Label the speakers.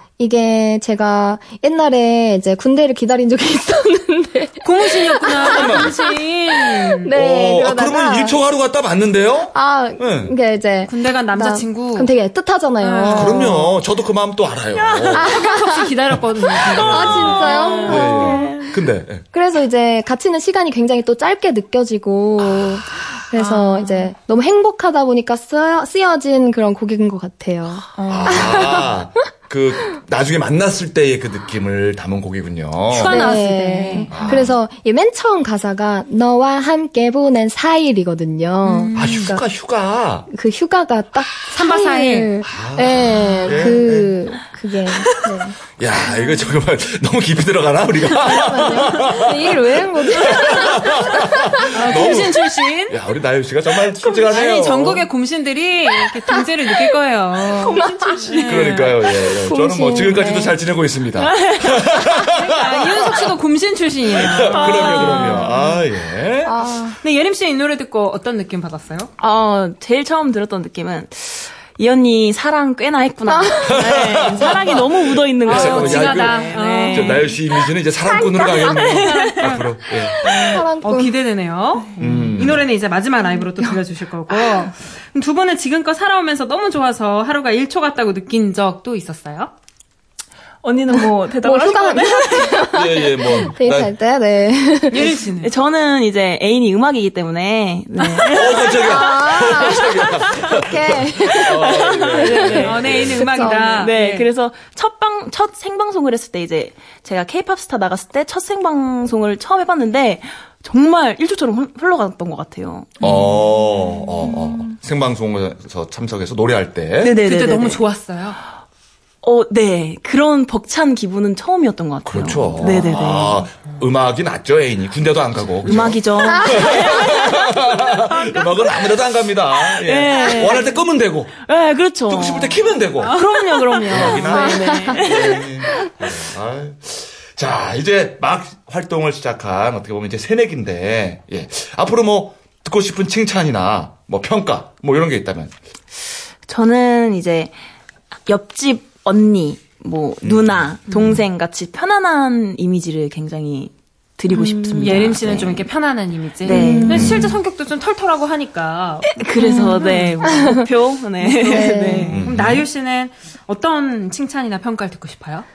Speaker 1: 이게 제가 옛날에 이제 군대를 기다린 적이 있었는데
Speaker 2: 고무신이었구나. 고무신.
Speaker 1: 네
Speaker 3: 어, 아,
Speaker 1: 그러다가
Speaker 3: 그러면 일초 하루 갔다 맞는데요?
Speaker 1: 아
Speaker 3: 네.
Speaker 1: 이게 이제
Speaker 2: 군대 간 남자친구.
Speaker 1: 그럼 되게 애틋하잖아요.
Speaker 3: 그럼요. 저도 그 마음 또 알아요.
Speaker 2: 없이 기다렸거든요.
Speaker 1: 아 진짜요?
Speaker 3: 예,
Speaker 1: 어.
Speaker 3: 예. 근데 예.
Speaker 1: 그래서 이제 같이 있는 시간이 굉장히 또 짧게 느껴지고 그래서 이제 너무 행복하다 보니까 쓰여, 쓰여진 그런 곡인 것 같아요.
Speaker 3: 아, 그 나중에 만났을 때의 그 느낌을 담은 곡이군요.
Speaker 2: 휴가 나왔을 때.
Speaker 1: 그래서 이맨 처음 가사가 너와 함께 보낸 4일이거든요.
Speaker 3: 아 휴가 휴가.
Speaker 1: 그 휴가가 딱
Speaker 2: 3박 4일.
Speaker 1: 4일. 네,
Speaker 3: 예,
Speaker 1: 그 그게 네.
Speaker 3: 야 이거 정말 너무 깊이 들어가나 우리가.
Speaker 1: 이걸 왜한 거지?
Speaker 2: 곰신 출신.
Speaker 3: 야 우리 나유 씨가 정말 솔직하네요.
Speaker 2: 아니 전국의 곰신들이 이렇게 동지를 느낄 거예요. 곰신 출신.
Speaker 3: 그러니까요. 예, 예. 저는 뭐
Speaker 1: 곰신,
Speaker 3: 지금까지도
Speaker 1: 네.
Speaker 3: 잘 지내고 있습니다.
Speaker 2: 그러니까 이윤석 씨도 곰신 출신이에요.
Speaker 3: 그럼요, 그럼요. 아 예.
Speaker 2: 근데 예림 씨 이 노래 듣고 어떤 느낌 받았어요?
Speaker 4: 어, 제일 처음 들었던 느낌은 이 언니 사랑 꽤나 했구나. 네, 사랑이 너무 묻어 있는 거예요.
Speaker 3: 잠깐만, 야,
Speaker 2: 징하다.
Speaker 3: 이거
Speaker 4: 네.
Speaker 3: 저 나유 씨 이미지는 이제 사랑꾼으로 가겠네. 앞으로. 예.
Speaker 1: 사랑꾼.
Speaker 2: 어, 기대되네요.
Speaker 3: 음.
Speaker 2: 이 노래는 이제 마지막 라이브로 또 들려주실 거고. 두 분은 지금껏 살아오면서 너무 좋아서 하루가 1초 같다고 느낀 적도 있었어요?
Speaker 4: 언니는 뭐
Speaker 1: 뭐
Speaker 4: 대답을
Speaker 1: 휴가
Speaker 4: 하시거든요.
Speaker 3: 예, 예, 뭐.
Speaker 1: 데이트할 때, 네.
Speaker 2: 예림 씨는?
Speaker 4: 네, 저는 이제 애인이 음악이기 때문에 네.
Speaker 3: 나- 어, 깜짝이야.
Speaker 1: 이렇게.
Speaker 2: 어, 내 애인은 음악이다.
Speaker 4: 네, 그래서 첫 방, 첫 생방송을 했을 때 이제 제가 케이팝 스타 나갔을 때 첫 생방송을 처음 해봤는데 정말 1초처럼 흘- 흘러갔던 것 같아요.
Speaker 3: 어, 어, 어. 생방송에서 참석해서 노래할 때.
Speaker 4: 네네네.
Speaker 2: 그때 너무 좋았어요.
Speaker 4: 어, 네. 그런 벅찬 기분은 처음이었던 것 같아요.
Speaker 3: 그렇죠.
Speaker 4: 네네네.
Speaker 3: 아, 음악이 낫죠, 애인이. 군대도 안 가고. 그죠?
Speaker 4: 음악이죠.
Speaker 3: 음악은 아무데도 안 갑니다. 예.
Speaker 4: 네.
Speaker 3: 원할 때 끄면 되고,
Speaker 4: 네, 그렇죠.
Speaker 3: 듣고 싶을 때 키면 되고.
Speaker 4: 그럼요, 그럼요.
Speaker 3: 음악이나.
Speaker 4: 네네.
Speaker 3: 예. 아유. 자, 이제 막 활동을 시작한 어떻게 보면 이제 새내기인데, 예. 앞으로 뭐 듣고 싶은 칭찬이나 뭐 평가, 뭐 이런 게 있다면.
Speaker 4: 저는 이제 옆집 언니, 뭐 누나, 동생 같이 편안한 이미지를 굉장히 드리고 싶습니다.
Speaker 2: 예림 씨는
Speaker 4: 네.
Speaker 2: 좀 이렇게 편안한 이미지.
Speaker 4: 네.
Speaker 2: 근데 실제 성격도 좀 털털하고 하니까.
Speaker 4: 그래서 네 뭐, 목표 네. 네.
Speaker 3: 음.
Speaker 2: 그럼 나유 씨는 어떤 칭찬이나 평가를 듣고 싶어요?